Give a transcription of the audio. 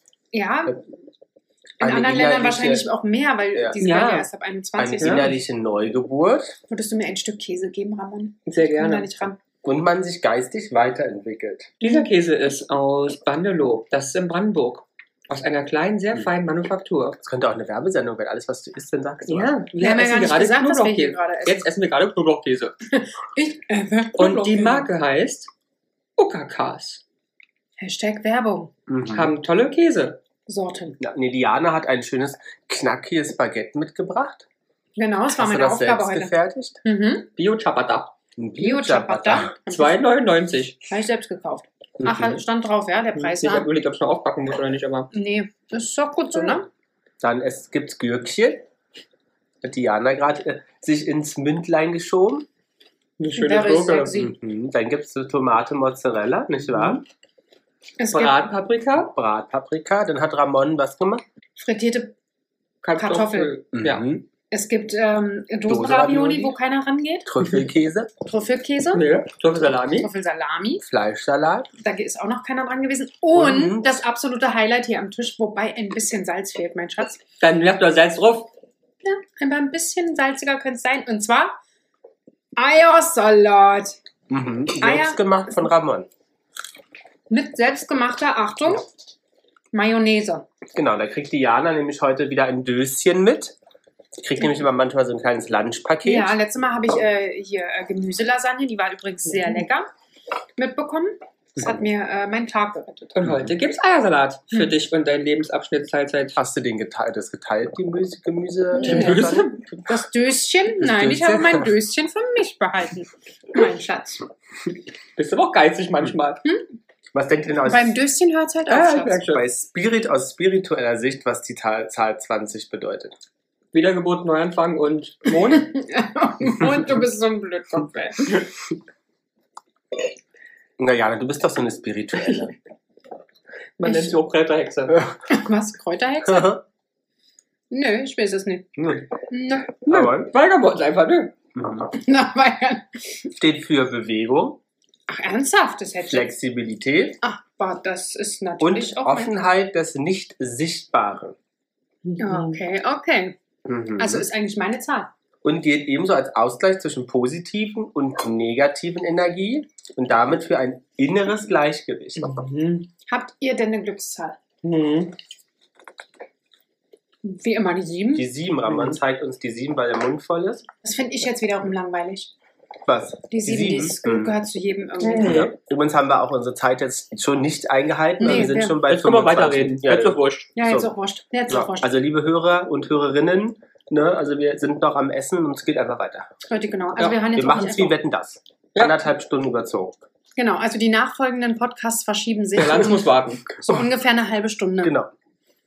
Ja, in Äh, Eine anderen Ländern innerliche- wahrscheinlich auch mehr, weil Ja. die sind Ja. ja erst ab Eine 21. Ja. innerliche Neugeburt Würdest du mir ein Stück Käse geben, Ramon? Sehr Ich Komm da gerne. nicht ran. und man sich geistig weiterentwickelt. Dieser Käse ist aus Bandelow. Das ist in Brandenburg. Aus einer kleinen, sehr Hm. feinen Manufaktur. Das könnte auch eine Werbesendung werden. Alles, was du isst, dann sagst du. Ja, Wir haben ja gar nicht gesagt, dass wir hier Knoblauchkäse. gerade essen. Jetzt essen wir gerade Knoblauchkäse. Ich, äh, Und die Marke heißt Ukakas. Hashtag Werbung. Mhm. Haben tolle Käse. Sorten. Ja, nee, Diana hat ein schönes, knackiges Baguette mitgebracht. Genau, das war Hast meine du das Aufgabe selbst Hm, heute. gefertigt? Mhm. Bio-Ciabatta. Ein Bio-Ciabatta. 2,99. Habe ich selbst gekauft. Mhm. Ach, Mhm. stand drauf, ja, der Preis. Ich Ja. habe überlegt, ob ich noch aufbacken muss oder nicht, aber Nee, das ist doch gut so, ne? Dann es gibt Gürkchen. hat Diana gerade äh, sich ins Mündlein geschoben. Eine Da schöne ist Gurke. sexy. Sie. Mhm. Mhm. Dann gibt es Tomate Mozzarella, nicht wahr? Es gibt Bratpaprika, Bratpaprika. Dann hat Ramon was gemacht? frittierte, Kartoffel. Ja. Mhm. es gibt ähm, Dosenravioli. Dosenravioli, wo keiner rangeht, Trüffelkäse, Trüffelkäse, Nee, Kartoffelsalami. Trüffelsalami, Fleischsalat. da ist auch noch keiner dran gewesen und Und? das absolute Highlight hier am Tisch, wobei ein bisschen Salz fehlt, mein Schatz. Dann werft doch Salz drauf. Ja, aber ein bisschen salziger könnte es sein und zwar Eiersalat Mhm. Ah, ja. Selbst gemacht von Ramon. mit selbstgemachter Achtung Mayonnaise. Genau, da kriegt Diana nämlich heute wieder ein Döschen mit. Sie kriegt nämlich immer manchmal so ein kleines Lunchpaket. Ja, letztes Mal habe ich äh, hier äh, Gemüselasagne, die war übrigens Mhm. sehr lecker, mitbekommen. Das hat mir äh, meinen Tag gerettet. Und heute gibt's Eiersalat für Mhm. dich und deinen Lebensabschnitt Teilzeit. Hast du den geteilt, das geteilt, die Gemüse? Gemüse Die Gemüse? Das Döschen? Das Nein, ich Döschen? habe mein Döschen für mich behalten. Mein Schatz. Bist du aber auch geizig manchmal. Was denkt ihr denn aus, Beim Döschen hört es halt Ah, auf, ich merk Schatz. schon. bei Spirit, aus spiritueller Sicht, was die Ta- Zahl 20 bedeutet? Wiedergeburt, Neuanfang und Mond. Und du bist so ein Blödkopf, ey. Na Jana, du bist doch so eine spirituelle. Man nennt sie auch Bretterhexe. Was? Kräuterhexe? Hm. Nö, ich weiß es nicht. Mhm. Nö. Nö, Aber- Vagabond einfach, ne? nö. Na, weil- Steht für Bewegung, Ach, ernsthaft? Das hätte ich. Flexibilität Ach, boah, das ist natürlich und auch. mein- Offenheit des Nicht-Sichtbaren. Ja, Okay, okay. Mhm. Also ist eigentlich meine Zahl. und gilt ebenso als Ausgleich zwischen positiven und negativen Energie und damit für ein inneres Gleichgewicht. Mhm. Habt ihr denn eine Glückszahl? Mhm. Wie immer die sieben. Die sieben, Ramon Mhm. zeigt uns die sieben, weil der Mund voll ist. Das finde ich jetzt wiederum langweilig. Was? Die sieben, die ist, Mhm. gehört zu jedem irgendwie. Mhm. Ja. Übrigens haben wir auch unsere Zeit jetzt schon nicht eingehalten. weil Nee, wir sind wir- schon bei Jetzt können wir 25. weiterreden. Ja, Jetzt doch wurscht. Ja, jetzt So. auch wurscht. Jetzt ja. auch wurscht. Also liebe Hörer und Hörerinnen, ne, also wir sind noch am Essen und es geht einfach weiter. Leute, genau. Also Ja, wir haben jetzt wir auch machen es nicht wie einfach- Wetten das. Ja. Anderthalb Stunden überzogen. Genau, also die nachfolgenden Podcasts verschieben sich Der Lanz muss warten. so ungefähr eine halbe Stunde. Genau.